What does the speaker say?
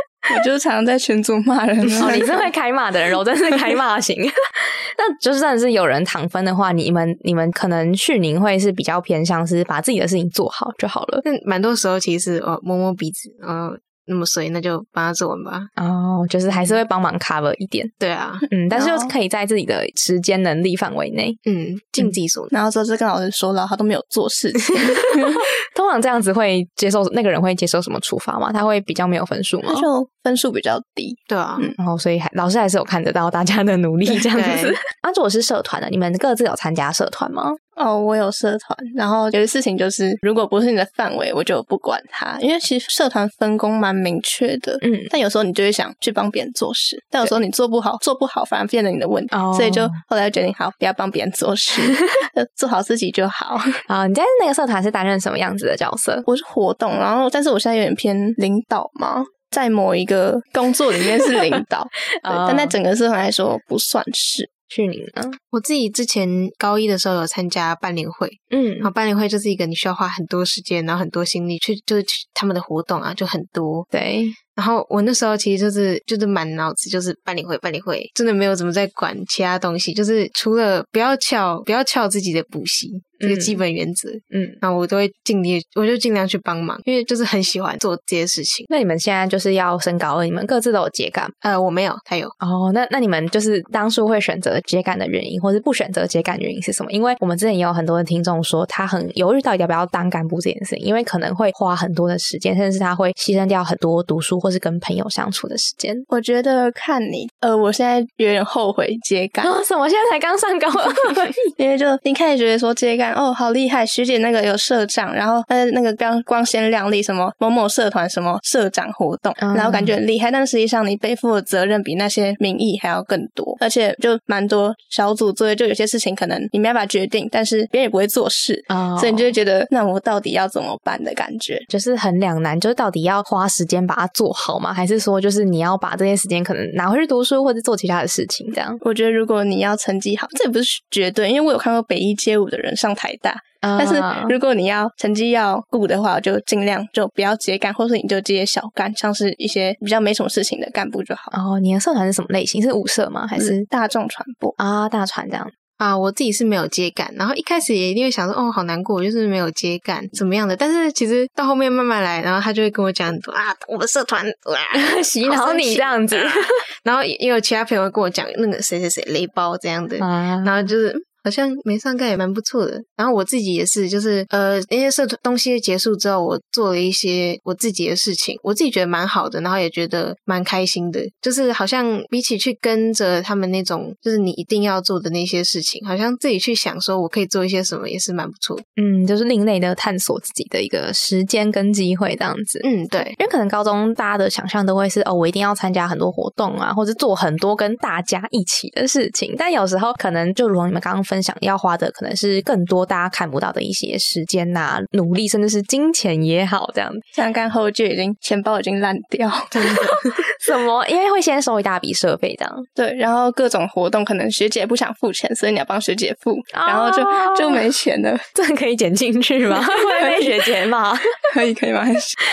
我就是常常在群组骂人啊。 哦，你是会开骂的人，我真是开骂型。 那就是真的是有人躺分的话，你们你们可能去宁会是比较偏向是把自己的事情做好就好了。但蛮多时候其实哦，摸摸鼻子，然后那么所以那就帮他做完吧。哦，就是还是会帮忙 cover 一点，对 啊，嗯，但是又哦可以在自己的时间能力范围内。嗯，尽自己所能。 然后之后就跟老师说了，他都没有做事情，通常这样子会接受那个人会接受什么处罚吗？他会比较没有分数吗他？就分数比较低。对啊，嗯然后，所以还老师还是有看得到大家的努力这样子对。啊，如果 是社团的，你们各自有参加社团吗？哦，我有社团，然后有些事情就是，如果不是你的范围，我就不管它，因为其实社团分工蛮明确的。嗯，但有时候你就会想去帮别人做事，但有时候你做不好，做不好反而变成你的问题，哦所以就后来就决定好不要帮别人做 事，就做好自己就好。啊，你在那个社团是担任什么样子的角色？我是活动，然后但是我现在有点偏领导嘛，在某一个工作里面是领 导，对哦但在整个社团来说不算是。去宁呢？我自己之前高一的时候有参加班联会，嗯然后班联会就是一个你需要花很多时间，然后很多心力去，就是去他们的活动啊，就很多。对，然后我那时候其实就是就是满脑子就是班联会班联会，真的没有怎么在管其他东西，就是除了不要翘不要翘自己的补习这个嗯基本原则，嗯，然后我都会尽力，我就尽量去帮忙，因为就是很喜欢做这些事情。那你们现在就是要升高二，你们各自都有结感呃，我没有，他有。哦。那那你们就是当初会选择结感的原因，或是不选择结感的原因是什么？ 因为我们之前也有很多的听众说，他很犹豫到底要不要当干部这件事情，因为可能会花很多的时间，甚至他会牺牲掉很多读书或是跟朋友相处的时间。 我觉得看你，呃，我现在有点后悔接感，啊、什么？现在才刚上高二，因为就一开始觉得说接干哦好厉害，学姐那个有社长，然后呃那个光光鲜亮丽，什么某某社团什么社长活动，嗯然后感觉很厉害，但实际上你背负的责任比那些名义还要更多，而且就蛮多小组作业，就有些事情可能你没办法决定，但是别人也不会做事，哦所以你就会觉得那我到底要怎么办的感觉。 就是很两难，就是到底要花时间把它做好吗？还是说就是你要把这些时间可能拿回去读书，或者做其他的事情这样？我觉得如果你要成绩好，这也不是绝对，因为我有看过北一街舞的人上台大，但是啊如果你要成绩要顾的话，我就尽量就不要接干，或是你就接小干，像是一些比较没什么事情的干部就好。哦，你的社团是什么类型？是舞社吗？还是、大众传播，啊大船这样？啊，我自己是没有接感，然后一开始也一定会想说，哦，好难过，我就是没有接感，怎么样的？但是其实到后面慢慢来，然后他就会跟我讲很多啊，我们社团 啊 洗脑你这样子然后也也有其他朋友跟我讲那个谁谁谁雷包这样的，啊然后就是嗯好像没上课也蛮不错的。然后我自己也是，就是呃，那些社团东西结束之后，我做了一些我自己的事情，我自己觉得蛮好的，然后也觉得蛮开心的。就是好像比起去跟着他们那种，就是你一定要做的那些事情，好像自己去想说我可以做一些什么，也是蛮不错的。 嗯，就是另类的探索自己的一个时间跟机会这样子。嗯，对。因为可能高中大家的想象都会是哦，我一定要参加很多活动啊，或者做很多跟大家一起的事情。但有时候可能就如同你们刚刚分享要花的可能是更多大家看不到的一些时间呐、努力，甚至是金钱也好，这样想干后就已经钱包已经烂掉， 什么，因为会先收一大笔设备这样。对，然后各种活动可能学姐不想付钱，所以你要帮学姐付，然后就哦就没钱了， 这可以剪进去吗？ 会被学姐骂。可以可以吗？